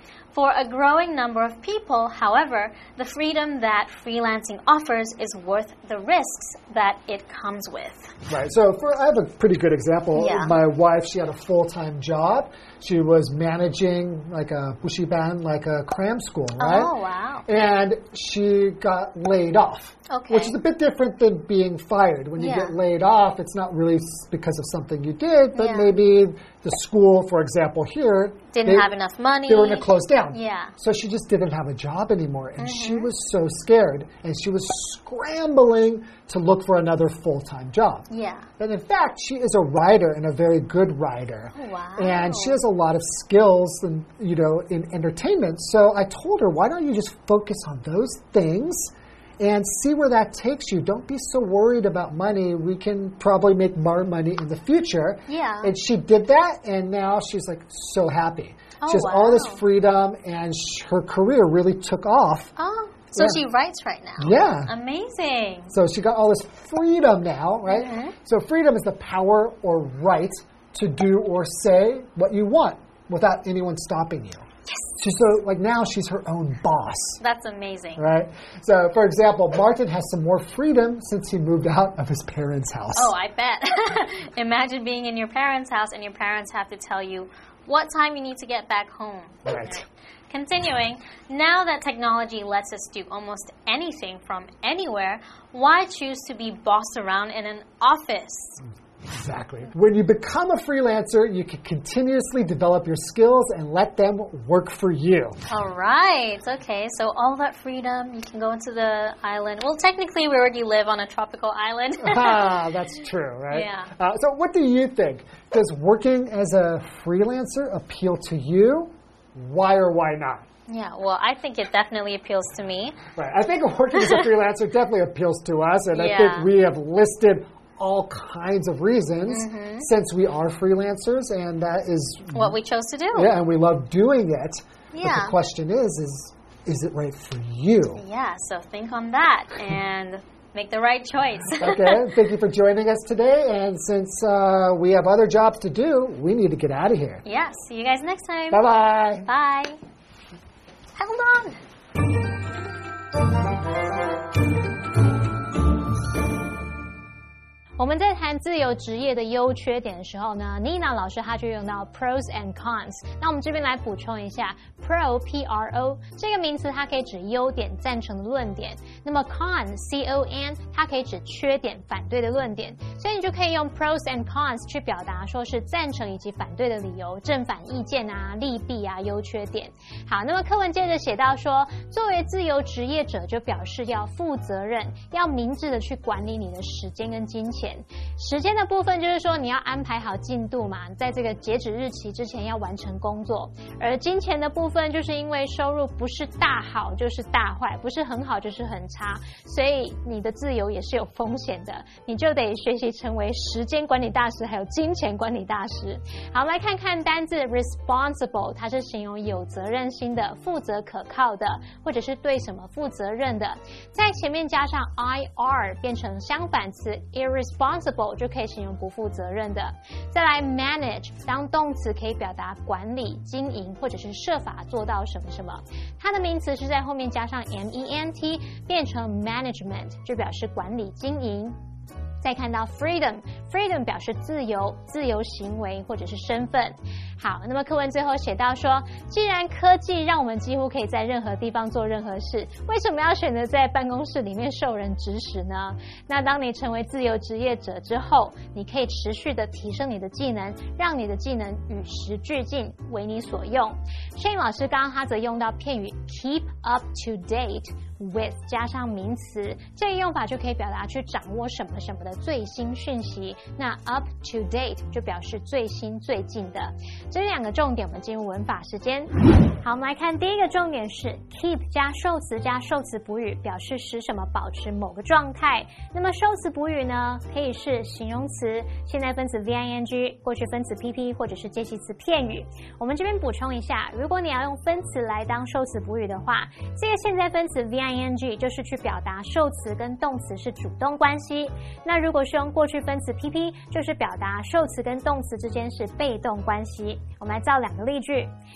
For a growing number of people, however, the freedom that freelancing offers is worth the risks that it comes with. Right. So for I have a pretty good example. Yeah. My wife, she had a full time job. She was managing like a bushiban, like a cram school, right? Oh, wow. And she got laid off. Okay. Which is a bit different than being fired. When you Yeah. get laid off, it's not really because of something you did, but Yeah. maybe the school, for example, here Didn't they- have enough money. They were going to close down. Yeah. So she just didn't have a job anymore. And she Mm-hmm. was so scared. And she was scrambling to look for another full time job. Yeah. And in fact, she is a writer and a very good writer. Oh, wow. And she has a lot of skills and you know in entertainment. So I told her, why don't you just focus on those things and see where that takes you. Don't be so worried about money. We can probably make more money in the future. Yeah. And she did that and now she's like so happy. Oh, she has all this freedom and sh- her career really took off Oh, So Yeah. she writes right now. Yeah. Amazing. So she got all this freedom now, right? Mm-hmm. So freedom is the power or right to do or say what you want without anyone stopping you. Yes. She's so like now she's her own boss. That's amazing. Right? So, for example, Martin has some more freedom since he moved out of his parents' house. Oh, I bet. Imagine being in your parents' house and your parents have to tell you what time you need to get back home. Right. Continuing, now that technology lets us do almost anything from anywhere, why choose to be bossed around in an office? Exactly. When you become a freelancer, you can continuously develop your skills and let them work for you. All right. Okay. So all that freedom, you can go into the island. Well, technically, we already live on a tropical island. ah, that's true, right? Yeah. Uh, so, what do you think? Does working as a freelancer appeal to you? Why or why not? yeah. Well, I think it definitely appeals to me. Right. I think working as a freelancer definitely appeals to us, and I think we have listed all kinds of reasons Mm-hmm. since we are freelancers, and that is What we chose to do. yeah, and we love doing it. But Yeah. the question is, is is it right for you? Yeah. So think on that and make the right choice. Okay, thank you for joining us today. And since uh, we have other jobs to do, we need to get out of here. yeah. See you guys next time. Bye bye. Bye. Hold on. 我们在谈自由职业的优缺点的时候呢，Nina 老师她就用到 pros and cons。那我们这边来补充一下，pro p r o 这个名词它可以指优点、赞成的论点，那么 con c o n 它可以指缺点、反对的论点。所以你就可以用 pros and cons 去表达说是赞成以及反对的理由、正反意见啊、利弊啊、优缺点。好，那么课文接着写到说，作为自由职业者，就表示要负责任，要明智的去管理你的时间跟金钱。时间的部分就是说，你要安排好进度嘛，在这个截止日期之前要完成工作。而金钱的部分，就是因为收入不是大好就是大坏，不是很好就是很差，所以你的自由也是有风险的，你就得学习成为时间管理大师，还有金钱管理大师。好，我们来看看单字 responsible，它是形容有责任心的、负责可靠的，或者是对什么负责任的。在前面加上 ir 变成相反词 irresponsible Responsible 就可以形容不负责任的。再来 manage 当动词可以表达管理、经营或者是设法做到什么什么。它的名词是在后面加上 ment 变成 management 就表示管理、经营。再看到 freedom，freedom 表示自由、自由行为或者是身份。好，那么课文最后写到说，既然科技让我们几乎可以在任何地方做任何事，为什么要选择在办公室里面受人指使呢？那当你成为自由职业者之后，你可以持续的提升你的技能，让你的技能与时俱进，为你所用。Shane 老师刚刚他则用到片语 keep up to date。with 加上名词，这个用法就可以表达去掌握什么什么的最新讯息。那 up to date 就表示最新最近的。这两个重点，我们进入文法时间。好，我们来看第一个重点是 keep 加受词加受词补语，表示使什么保持某个状态。那么受词补语呢，可以是形容词、现在分词 v i n g、过去分词 p p 或者是介系词片语。我们这边补充一下，如果你要用分词来当受词补语的话，这个现在分词 v i n g 就是去表达受词跟动词是主动关系。那如果是用过去分词 p p，就是表达受词跟动词之间是被动关系。我们来造两个例句。